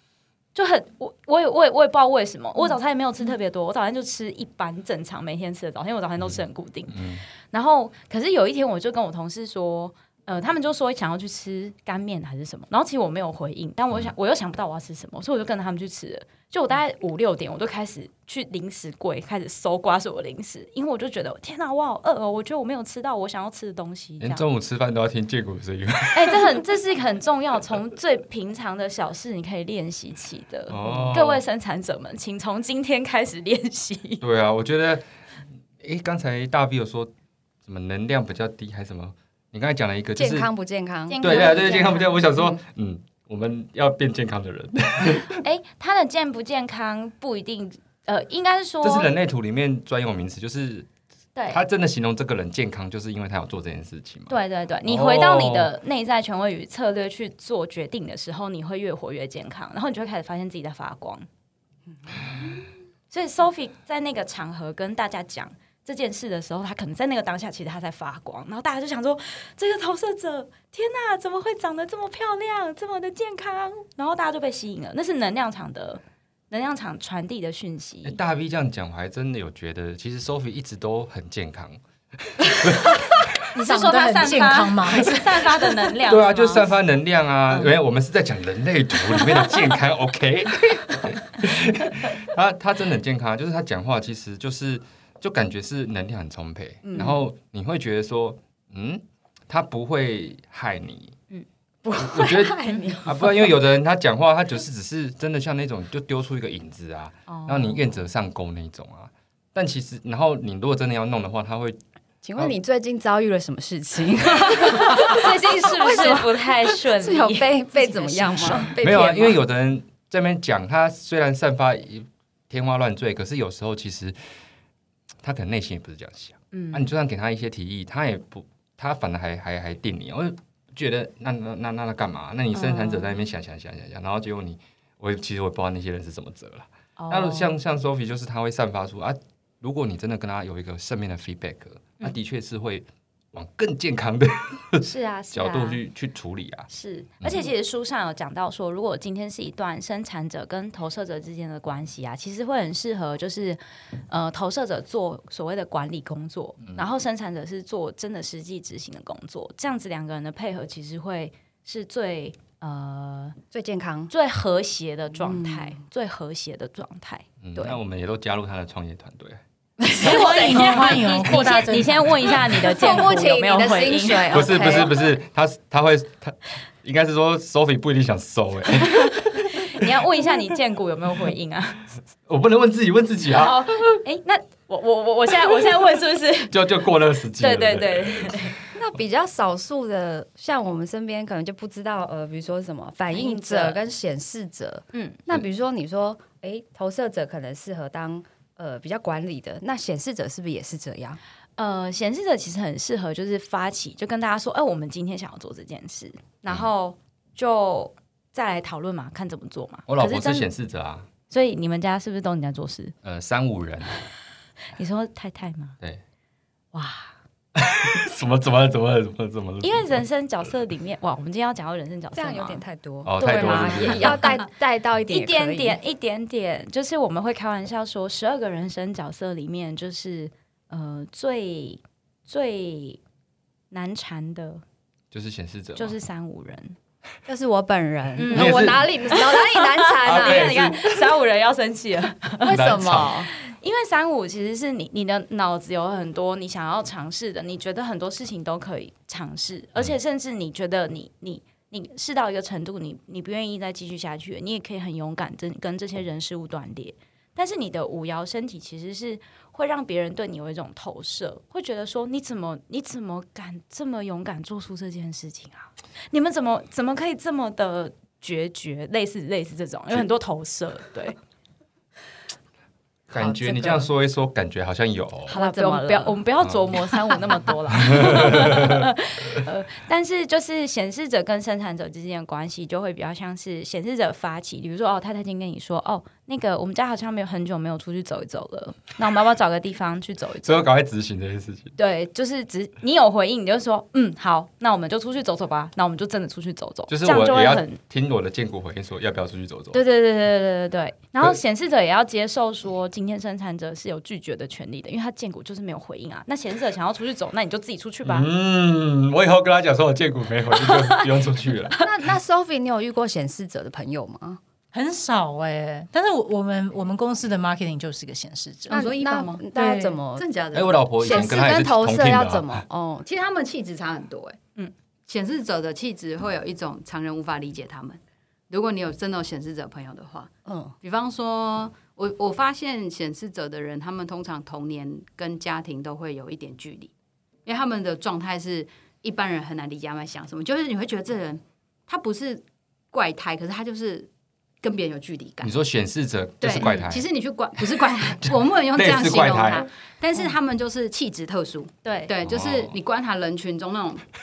就很我我也我也我也不知道为什么，嗯我早餐也没有吃特别多，我早餐就吃一般正常每天吃的早餐，因为我早餐都吃嗯很固定。然后可是有一天我就跟我同事说。呃，他们就说想要去吃干面还是什么，然后其实我没有回应，但我嗯想我又想不到我要吃什么，所以我就跟着他们去吃了。就我大概五六点，我就开始去零食柜开始搜刮所有零食，因为我就觉得天哪，我好饿哦，我觉得我没有吃到我想要吃的东西。这连样。中午吃饭都要听借骨声音。 哎、这很这是很重要，从最平常的小事你可以练习起的。哦各位生产者们，请从今天开始练习。对啊，我觉得，诶，刚才大 V 有说什么能量比较低还是什么？你刚才讲了一个，就是哦健康不健康？健对对对，健康比不较。我想说，嗯，我们要变健康的人，哎、他的健不健康不一定，呃，应该是说这是人类图里面专有名词，就是对。他真的形容这个人健康，就是因为他有做这件事情嘛。对对对，你回到你哦的内在权威与策略去做决定的时候，你会越活越健康，然后你就会开始发现自己在发光。所以 Sophie 在那个场合跟大家讲这件事的时候，她可能在那个当下其实她在发光，然后大家就想说：这个投射者，天哪，怎么会长得这么漂亮，这么的健康？然后大家就被吸引了，那是能量场的能量场传递的讯息哎诶。大 V 这样讲，我还真的有觉得，其实 Sophie 一直都很健康。你是长说得它很散健发康吗？还是 散发的能量？对啊，就散。发能量啊！原来我们是在讲人类图里面的健康，OK？他他真的很健康啊，就是他讲话其实就是就感觉是能量很充沛，然后你会觉得说，嗯，他不会害你，嗯，不我觉得爱你啊，不然因为有的人他讲话，他就是只是真的像那种就丢出一个影子啊，然后你愿者上钩那种啊。但其实，然后你如果真的要弄的话，他会请问你最近遭遇了什么事情？ 最近 是不是不太顺利？是 有被被怎么样吗？被没有啊，骗吗因为有的人这边讲，他虽然散发一天花乱坠，可是有时候其实他可能内心也不是这样想。嗯，啊，你就算给他一些提议，他也不，他反而还还还定你。我就觉得那那那那那干嘛？那你生产者在那边想想想想想，然后结果你，我也其实我也不知道那些人是怎么折了。那如像像 Sophie 就是他会散发出啊，如果你真的跟他有一个正面的 feedback，那的确是会往更健康的是啊，是角啊度去、去处理啊。是，而且其实书上有讲到说，如果今天是一段生产者跟投射者之间的关系啊，其实会很适合就是呃投射者做所谓的管理工作，然后生产者是做真的实际执行的工作，这样子两个人的配合其实会是最呃最健康，最和谐的状态，最和谐的状态。嗯，对那我们也都加入他的创业团队。欢迎哦，欢 迎哦，扩大你先问一下你的建付股不起有你没有的回薪应？水，不是 OK 不是不是，他他会他应该是说 Sophie 不一定想收哎、欸 你要问一下你建股有没有回应啊？我不能问自己问自己啊，哦，哎、那我我我我现在我现在问是不是？ 就就过那个时机了。对对对不对，那比较少数的，像我们身边可能就不知道，呃，比如说什么反应反应者者跟显示者。嗯，那比如说你说，诶，投射者可能适合当呃比较管理的，那显示者是不是也是这样？ 呃，显示者其实很适合，就是发起，就跟大家说，哎、我们今天想要做这件事，然嗯后就再来讨论嘛，看怎么做嘛。我老可婆真是显示者啊，所以你们家是不是都你在做事？呃，三五人，你说太太吗？对，哇， 什么怎么了怎么了怎么了怎么了？因为人生角色里面，哇，我们今天要讲到人生角色这吗，样有点太多，哦，对太多啊了太是多不了是，也要带带到一点，一点点，，一点点，就是我们会开玩笑说，十二个人生角色里面，就是呃最最难缠的，就是显示者嘛，就是三五人。这是我本人，嗯那你也我是哪里哪哪里难缠啊啊？你对看，你看，三五人要生气了，为 什难么缠？因为三五其实是你你的脑子有很多你想要尝试的，你觉得很多事情都可以尝试，而且甚至你觉得你你。你试到一个程度，你你不愿意再继续下去，你也可以很勇敢跟跟这些人事物断裂。但是你的五爻身体其实是会让别人对你有一种投射，会觉得说你怎么你怎么敢这么勇敢做出这件事情啊？你们怎么怎么可以这么的决绝？类似类似这种有很多投射，对。感觉你这样说一说，感觉好像有哦。好了，怎么我们不要了我们不要琢磨三五那么 多了。呃，但是就是显示者跟生产者之间的关系就会比较像是显示者发起，比如说哦，太太今天跟你说哦，那个我们家好像没有很久没有出去走一走了，那我们要不要找个地方去走一所以走我？赶快执行这件事情。对，就是只你有回应，你就说嗯好，那我们就出去走走吧，那我们就真的出去走走，就是这样我就也会要很听我的建国回应说，要不要出去走走？对对对对对对对。然后可显示者也要接受说，今天生产者是有拒绝的权利的，因为他建股就是没有回应啊。那显示者想要出去走，那你就自己出去吧。嗯，我以后跟他讲说我建股没回应，就不用出去 了。那那 Sophie，你有遇过显示者的朋友吗？很少哎、但是我我们我们公司的 marketing 就是个显示者，嗯那你说一般吗那大家怎么？真的假哎、的？我老婆以显前示跟他也跟是投同射听的、要怎啊，么？哦，其实他们气质差很多哎、嗯嗯，显示者的气质会有一种常人无法理解他们。如果你有真的有显示者朋友的话，嗯，比方说，我我发现显示者的人，他们通常童年跟家庭都会有一点距离，因为他们的状态是一般人很难理解他们在想什么，就是你会觉得这人他不是怪胎，可是他就是跟别人有距离感你。说显示者就对，是怪胎，其实你去怪不是怪胎，我们不能用这类样似形怪容胎他，但是他们就是气质特殊。对对，就是哦你观察人群中那种，